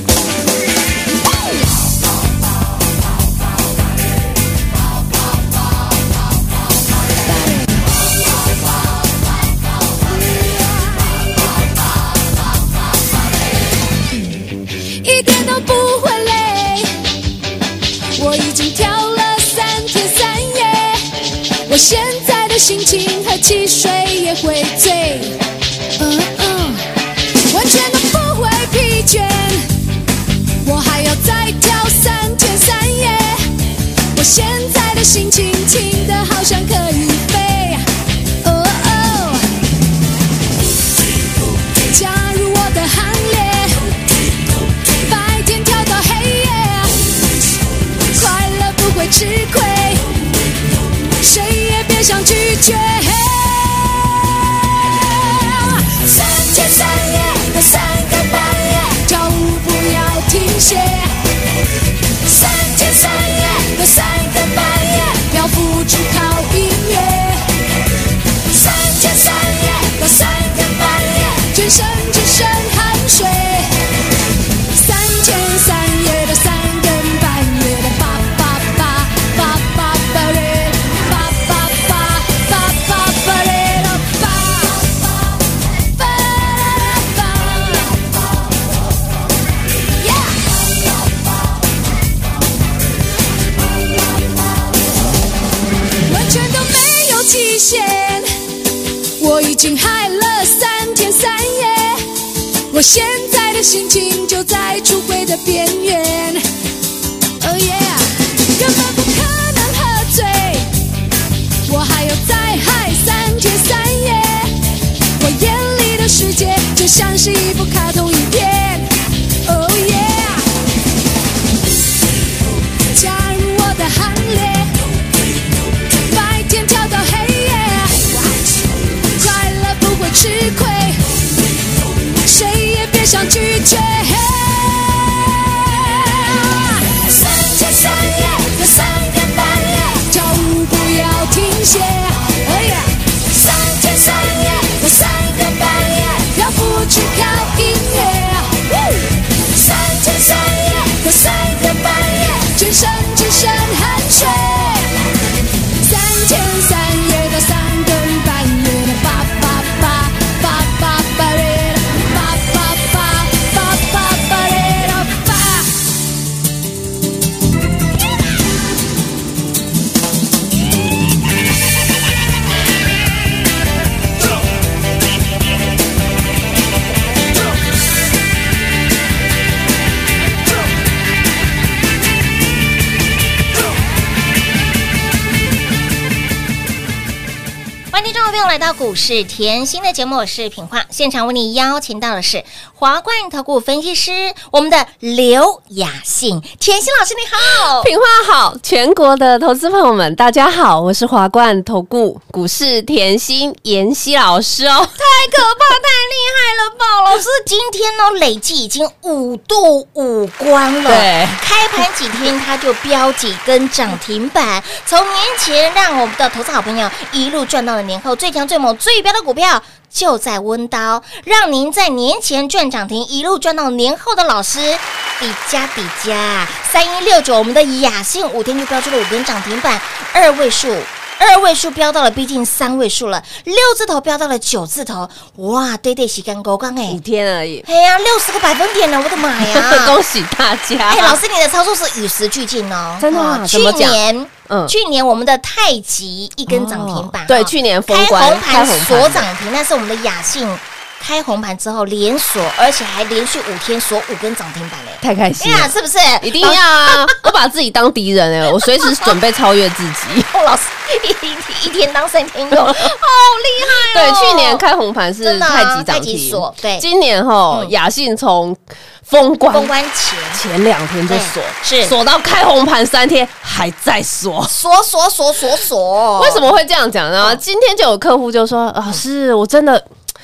一点都不会累。我已经跳了三天三夜，我现在的心情和汽水也会醉，嗯嗯，完全都不会疲倦。我还要再跳三天三夜，我现在的心情轻的好像可以飞，哦哦。加入我的行列。白天跳到黑夜，快乐不会吃亏，谁也别想拒绝。三天三夜的三个半夜，跳舞不要停歇。三天三夜的三个半夜，漂浮只靠音乐。三天三夜到三更半夜，全身只剩汗水。三天三夜到三更半夜的叭叭叭叭叭叭嘞，叭叭叭叭叭叭嘞啦叭叭叭叭，yeah。完全都没有期限。我已经嗨了三天三夜，我现在的心情就在出轨的边缘。Oh yeah，根本不可能喝醉，我还要再嗨三天三夜。我眼里的世界就像是一部卡通影片。Oh yeah，加入我的行列。白天跳到黑夜，快乐不会吃亏，谁也别想拒绝。三天三夜到三更半夜，跳舞不要停歇。哎呀，三天三夜到三更半夜，要不只靠音乐。三天三夜到三更半夜，全身只剩汗水。三天三夜到三更半夜的叭叭叭叭叭叭嘞啦，叭叭叭叭叭叭嘞啦叭。欢迎听众朋友来到股市甜心的节目，我是品化，现场为你邀请到的是华冠投顾分析师我们的刘雅信，甜心老师你好。品话好，全国的投资朋友们，大家好，我是华冠投顾股市甜心妍希老 师哦。太可怕，太厉害了吧！老师今天呢，累计已经五度五关了。对开盘几天它就飙几根涨停板，从年前让我们的投资好朋友一路赚到了年后最强、最猛、最标的股票。就在温刀，让您在年前赚涨停，一路赚到年后的老师，底加底加三一六九，我们的雅信五天就标出了五根涨停板，二位数二位数飙到了逼近三位数了，六字头飙到了九字头，哇，对对，洗干狗干哎五，天而已，哎呀，六十个百分点呢，我的妈哎 呀！恭喜大家！哎，老师，你的操作是与时俱进哦，啊真的啊哦去怎么讲年，嗯去年我们的太极一根涨停板哦，哦对去年封开关红开红盘盘锁涨停，那是我们的雅信开红盘之后连锁，而且还连续五天锁五根涨停板嘞，太开哎心呀，了，是不是？一定要啊！我把自己当敌欸 人哎，我随时准备超越自己。 哦，老师一一一天当三天用哦，厉害对哦！，去年开红盘是真的啊太极涨太极停锁，对今年吼嗯雅信从封关公关前前两天就对锁，是锁到开红盘三天还在锁。锁锁锁锁锁，为什么会这样讲呢？嗯今天就有客户就说：“老师，我真的